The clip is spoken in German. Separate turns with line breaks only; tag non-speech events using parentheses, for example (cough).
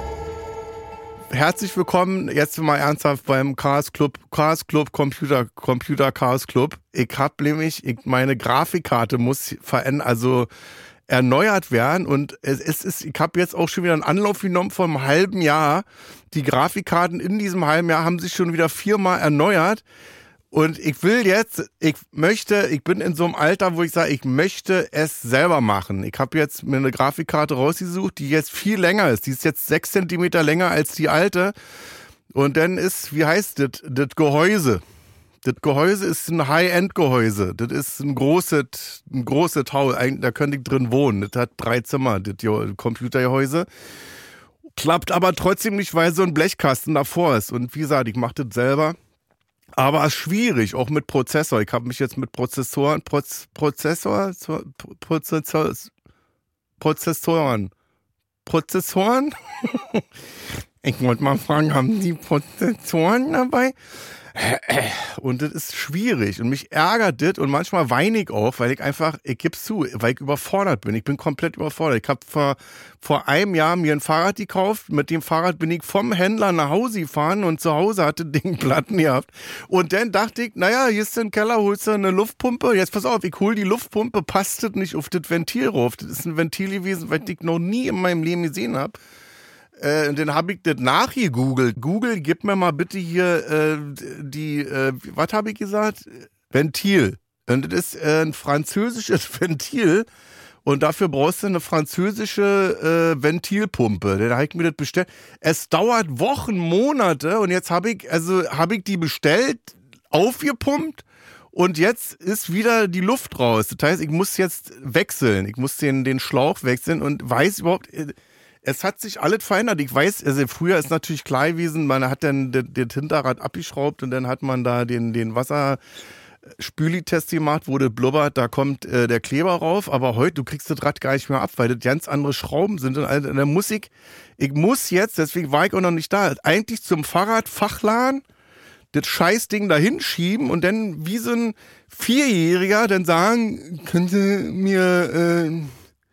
Herzlich willkommen, jetzt mal ernsthaft beim Chaos Club, Chaos Club Computer, Computer Chaos Club. Ich habe nämlich, ich, meine Grafikkarte muss verändern, also erneuert werden und es es ist, ich habe jetzt auch schon wieder einen Anlauf genommen vom halben Jahr. Die Grafikkarten in diesem halben Jahr haben sich schon wieder viermal erneuert. Und ich will jetzt, ich möchte, ich bin in so einem Alter, wo ich sage, ich möchte es selber machen. Ich habe jetzt mir eine Grafikkarte rausgesucht, die jetzt viel länger ist. Die ist jetzt sechs Zentimeter länger als die alte. Und dann ist, wie heißt das, das Gehäuse. Das Gehäuse ist ein High-End-Gehäuse. Das ist ein großes, ein großes Haus. Eigentlich, Da könnte ich drin wohnen. Das hat drei Zimmer, das Ge- Computergehäuse. Klappt aber trotzdem nicht, weil so ein Blechkasten davor ist. Und wie gesagt, ich mache das selber. Aber ist schwierig, auch mit Prozessor. Ich habe mich jetzt mit Prozessoren, Proz, Prozessor, Pro- Prozessor, Prozessoren, Prozessoren? (laughs) Ich wollte mal fragen, haben die Prozessoren dabei? Und das ist schwierig und mich ärgert das und manchmal weine ich auch, weil ich einfach, ich gib's zu, weil ich überfordert bin. Ich bin komplett überfordert. Ich habe vor, vor einem Jahr mir ein Fahrrad gekauft. Mit dem Fahrrad bin ich vom Händler nach Hause gefahren und zu Hause hatte (laughs) Ding Platten gehabt. Und dann dachte ich, naja, hier ist ein Keller, holst du eine Luftpumpe. Jetzt pass auf, ich hol die Luftpumpe, passt das nicht auf das Ventil rauf. Das ist ein Ventil gewesen, was ich noch nie in meinem Leben gesehen habe. Äh, und dann habe ich das nachgegoogelt. Google, gib mir mal bitte hier äh, die, äh, was habe ich gesagt? Ventil. Und das ist äh, ein französisches (laughs) Ventil. Und dafür brauchst du eine französische äh, Ventilpumpe. Dann habe ich mir das bestellt. Es dauert Wochen, Monate und jetzt habe ich, also habe ich die bestellt, aufgepumpt und jetzt ist wieder die Luft raus. Das heißt, ich muss jetzt wechseln. Ich muss den, den Schlauch wechseln und weiß überhaupt, äh, es hat sich alles verändert. Ich weiß, also früher ist natürlich klar gewesen, man hat dann das das Hinterrad abgeschraubt und dann hat man da den, den Wasser, Spülitest gemacht, wo das blubbert, da kommt äh, der Kleber rauf, aber heute, du kriegst das Rad gar nicht mehr ab, weil das ganz andere Schrauben sind und all- da muss ich, ich muss jetzt, deswegen war ich auch noch nicht da, eigentlich zum Fahrradfachladen das Scheißding da hinschieben und dann wie so ein Vierjähriger dann sagen, könnte mir äh,